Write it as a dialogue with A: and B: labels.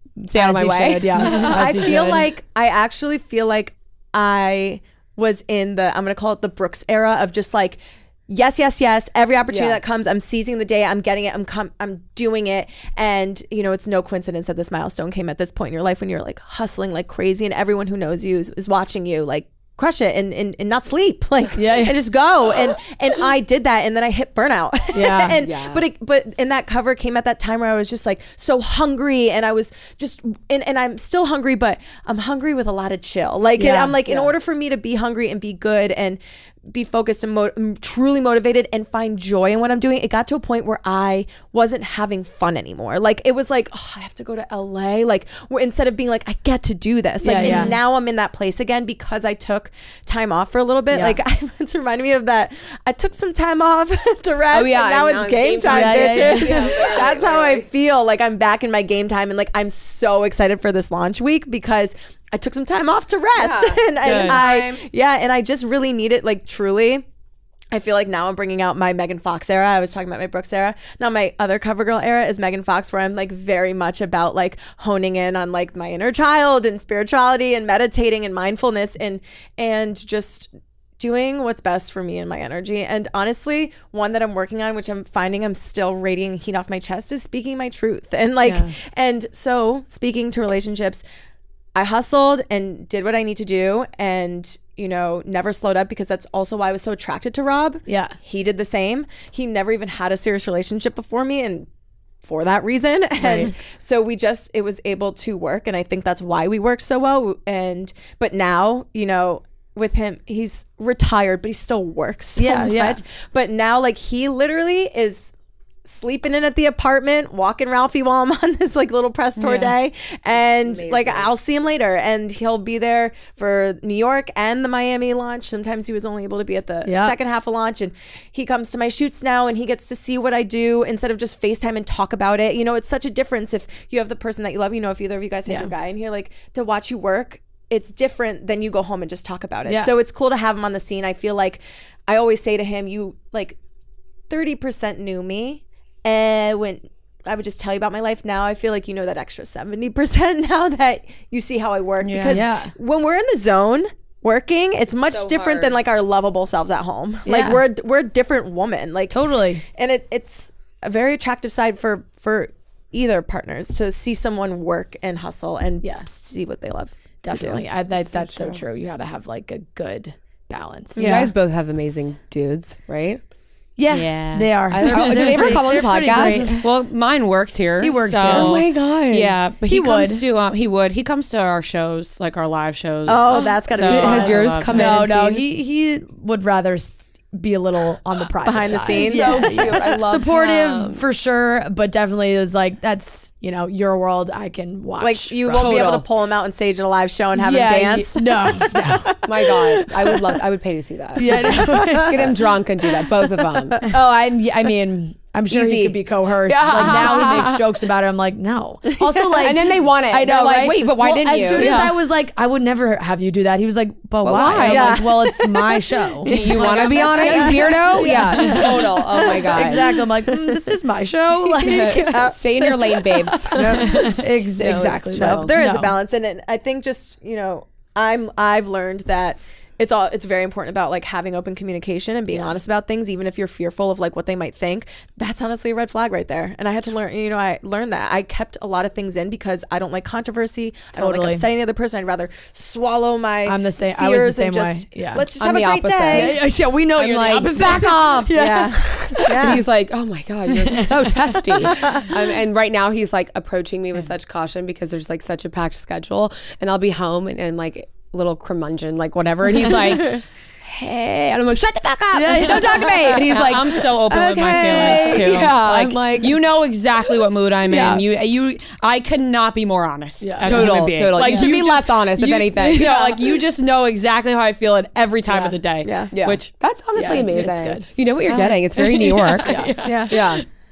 A: stay out of my way.
B: should, yes,
C: I feel
B: should.
C: like I actually feel like I was in the I'm gonna call it the Brooks era of just like yes yes yes every opportunity
A: Yeah.
C: that comes I'm seizing the day I'm getting it I'm com- I'm doing it and you know it's no coincidence that this milestone came at this point in your life when you're like hustling like crazy and everyone who knows you is, is watching you like crush it and, and, and not sleep like
B: Yeah, yeah.
C: and just go and and I did that and then I hit burnout
B: Yeah.
C: and
A: Yeah.
C: but it, but and that cover came at that time where I was just like so hungry and I was just and, and I'm still hungry but I'm hungry with a lot of chill like and
B: Yeah.
C: I'm like in order for me to be hungry and be good and be focused and mo- truly motivated and find joy in what I'm doing it got to a point where I wasn't having fun anymore like it was like oh, I have to go to LA like where instead of being like I get to do this like
B: Yeah,
C: and now I'm in that place again because I took time off for a little bit
B: Yeah.
C: like it's reminded me of that I took some time off to rest
A: Oh, yeah,
C: and now it's
A: now
C: game time
B: Yeah, yeah, yeah.
C: bitches.
A: Yeah,
C: That's how I feel. Like I'm back in my game time, and like I'm so excited for this launch week because I took some time off to rest,
A: Yeah,
C: and, and. I yeah, and I just really need it. Like truly. I feel like now I'm bringing out my Megan Fox era. I was talking about my Brooks era. Now my other CoverGirl era is Megan Fox, where I'm like very much about like honing in on like my inner child and spirituality and meditating and mindfulness and and just doing what's best for me and my energy. And honestly, one that I'm working on, which I'm finding I'm still radiating heat off my chest, is speaking my truth. And like, and so speaking to relationships, I hustled and did what I need to do and, you know, never slowed up because that's also why I was so attracted to Rob.
B: Yeah.
C: He did the same. He never even had a serious relationship before me. And for that reason. And so we just it was able to work and I think that's why we work so well and but now, you know, with him he's retired but he still works so
B: Yeah,
C: much.
B: yeah.
C: But now like he literally is sleeping in at the apartment, walking Ralphie while I'm on this like little press tour day. And like I'll see him later and he'll be there for New York and the Miami launch. Sometimes he was only able to be at the
B: Yeah.
C: second half of launch and he comes to my shoots now and he gets to see what I do instead of just FaceTime and talk about it. You know, it's such a difference if you have the person that you love, you know, if either of you guys have your guy in here, like to watch you work. It's different than you go home and just talk about it.
B: Yeah.
C: So it's cool to have him on the scene. I feel like I always say to him, you like 30% knew me and when I would just tell you about my life. Now I feel like you know that extra 70% now that you see how I work. Because
B: Yeah.
C: when we're in the zone working, it's much different than like our lovable selves at home. Like we're we're a different woman. Like
B: Totally.
C: and it, it's a very attractive side for for either partners to see someone work and hustle and
B: Yeah.
C: see what they love.
B: Definitely. I, that, that's so true. You got to have like a good balance.
A: You guys both have amazing dudes, right?
B: Yeah.
D: Yeah.
B: They are.
A: Oh, do they ever come on the podcast?
D: Well, mine works here. He
B: works
D: so,
B: here. Oh
A: my God.
D: Yeah, but he,
B: He
D: comes
B: would.
D: to um, he would he comes to our shows like our live shows.
C: Oh, that's got to
D: So-
C: be
A: Has yours come
B: No,
A: in?
B: no.
A: and seen?
B: He he would rather s- be a little on the private
C: Behind the
B: side.
C: scenes. So cute. I love
B: Supportive for sure, but definitely is like that's you know your world. I can watch.
C: Like you
B: from-
C: won't be able to pull him out on stage at a live show and have
B: yeah,
C: him dance.
B: y- No, no.
A: My God, I would love. I would pay to see that.
B: yeah. no.
A: Get him drunk and do that. Both of them.
B: Oh, I'm. I mean, I'm sure
A: Easy.
B: he could be coerced. Like now he makes jokes about it. I'm like, no. Also, like,
A: And then they want it.
B: I know.
A: They're like,
B: right?
A: wait, but why
B: Well,
A: didn't
B: as
A: you?
B: soon
A: Yeah.
B: as I was like, I would never have you do that. He was like, but, why?
A: why?
B: I'm
A: Yeah.
B: like, well, it's my show.
A: Do you want to be on it, you weirdo? Yeah, total. Oh my God.
B: exactly. I'm like, mm, this is my show. Like,
A: Uh, Stay in your lane, babes.
B: ex- exactly.
A: true.
B: No,
C: there is
B: no.
C: a balance and i think just you know i'm i've learned that it's all it's very important about like having open communication and being honest about things even if you're fearful of like what they might think that's honestly a red flag right there and i had to learn you know i learned that i kept a lot of things in because i don't like controversy i don't like upsetting the other person i'd rather swallow my
B: I'm the same- I was the same
C: just
B: way. Yeah.
C: let's just
A: I'm
C: have a great
A: opposite.
C: day
B: Yeah, yeah, we know
A: I'm
B: you're
A: like,
B: the opposite.
A: back off.
C: yeah yeah
A: And he's like, oh my God, you're so testy. Um, and right now he's like approaching me with such caution because there's like such a packed schedule. And I'll be home and, and like little curmudgeon, like whatever. And he's like, hey. And I'm like, shut the fuck up. Don't talk to me. And he's like,
D: I'm so open with my feelings too.
A: Yeah,
D: like,
A: I'm like-
D: you know exactly what mood I'm
A: Yeah.
D: in. You you I could not be more honest. a
A: Total, total. You should be less honest, if
D: you-
A: anything.
D: You know, like you just know exactly how I feel at every time of the day.
C: Yeah.
A: yeah.
D: Which
A: that's honestly
B: Yeah, it's
A: amazing.
B: good.
A: You know what you're getting. It's very New York.
B: Yes.
C: yeah
A: Yeah.